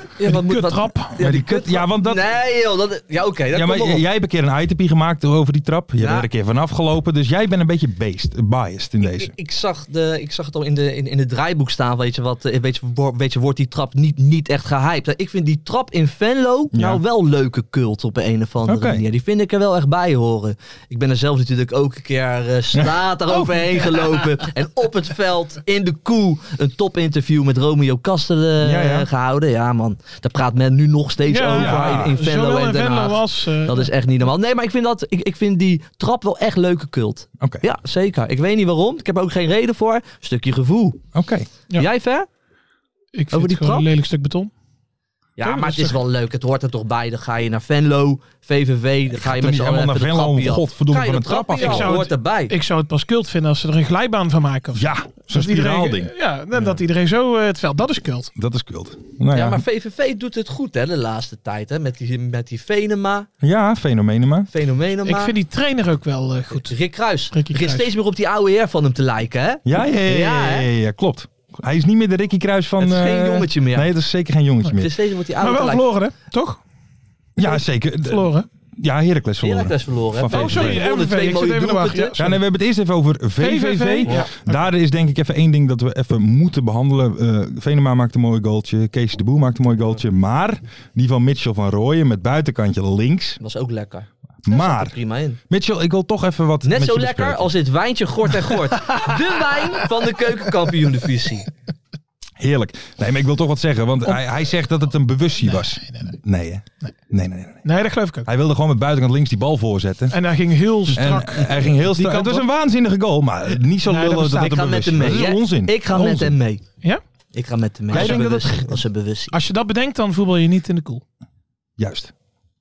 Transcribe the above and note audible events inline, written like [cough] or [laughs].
Ja, wat moet- wat- Kuttrap. Maar die kut, ja, want dat... Nee, joh. Dat, ja, oké. dat Ja, maar komt wel op. jij hebt een keer een itempie gemaakt over die trap. Je bent Ja. er een keer vanaf gelopen. Dus jij bent een beetje based, biased in deze. Ik, ik zag de, ik zag het al in, de, in, in het draaiboek staan. Weet je, wat, eh, weet, je, wo- weet je, wordt die trap niet, niet echt gehyped? Ik vind die trap in Venlo Ja. nou wel leuke cult op een of andere Oké. manier. Die vind ik er wel echt bij horen. Ik ben er zelf natuurlijk ook een keer eh straat [laughs] daaroverheen gelopen. En op het veld, in de koe, een topinterview met Romeo Kaster eh, Ja, ja. gehouden. Ja man, daar praat men nu nog steeds over ja. in, in Venlo Zowel en in Den Venlo Haag. als... eh, Dat is echt niet normaal. Nee, maar ik vind, dat, ik, ik vind die trap wel echt leuke cult. Oké, Ja, zeker. Ik weet niet waarom. Ik heb er ook geen reden voor. Stukje gevoel. oké. Ja. Jij ver? ik vind over die het gewoon trap? een lelijk stuk beton. Ja, maar het is wel leuk. Het hoort er toch bij. Dan ga je naar Venlo, VVV. Dan ga je Toen met niet z'n allen helemaal naar even de Venlo om trappie af. godverdomme Ga je van een de trap af. trappie Ik af. zou hoort het- erbij. Ik zou het pas kult vinden als ze er een glijbaan van maken. Of zo. Ja, zo'n Dat iedereen- spiraalding. Ja, dat dat iedereen zo eh, het veld. Dat is kult. Dat is kult. Nou ja, Ja, maar VVV doet het goed hè, de laatste tijd. Hè, met, die, met die Venema, ja fenomenen maar. Fenomenema. Ik vind die trainer ook wel eh, goed. Rick Kruis. Ricky Begint Kruis. steeds meer op die oude heer van hem te lijken. Hè? Ja, ja, ja, Ja, ja, ja, hè? ja, ja, klopt. Hij is niet meer de Ricky Kruis van... Het is geen eh, jongetje meer. Nee, het is zeker geen jongetje Het meer. is steeds meer op die Maar oude wel te lijken. verloren, hè? Toch? Ja, zeker. De- Verloren. Ja, Heracles verloren. Heracles verloren. Van hè. Oh, sorry, Gewonnen, MVV. Twee Ik zit mooie even te wachten, doelpunten. ja. Ja, nee, we hebben het eerst even over VVV. VVV, ja. Daar is denk ik even één ding dat we even moeten behandelen. Eh Venema maakt een mooi goaltje. Kees de Boer maakt een mooi goaltje. Maar die van Mitchell van Rooyen met buitenkantje links. Was ook lekker. Maar, Prima in. Mitchell, ik wil toch even wat Net met zo je lekker bespreken. als dit wijntje Gort en Gort. De wijn van de [laughs] keukenkampioen-divisie. Heerlijk. Nee, maar ik wil toch wat zeggen. Want hij, hij zegt dat het een bewustzijn was. Nee, nee, nee. Nee, nee, nee, nee. Nee, dat geloof ik ook. Hij wilde gewoon met buitenkant links die bal voorzetten. En daar ging heel En strak. hij ging heel strak. kant Het was op. een waanzinnige goal, maar niet zo Nee, dat lullig dat bestaat. het Ik een ga met bewustzijn hem was. mee. Dat is hè? onzin. Ik ga met Onzin. hem mee. Ja? Ik ga met hem mee. Jij Als een denkt dat bewustzijn. Als een bewustzijn. Als je dat bedenkt, dan voetbal je niet in de koel. Juist.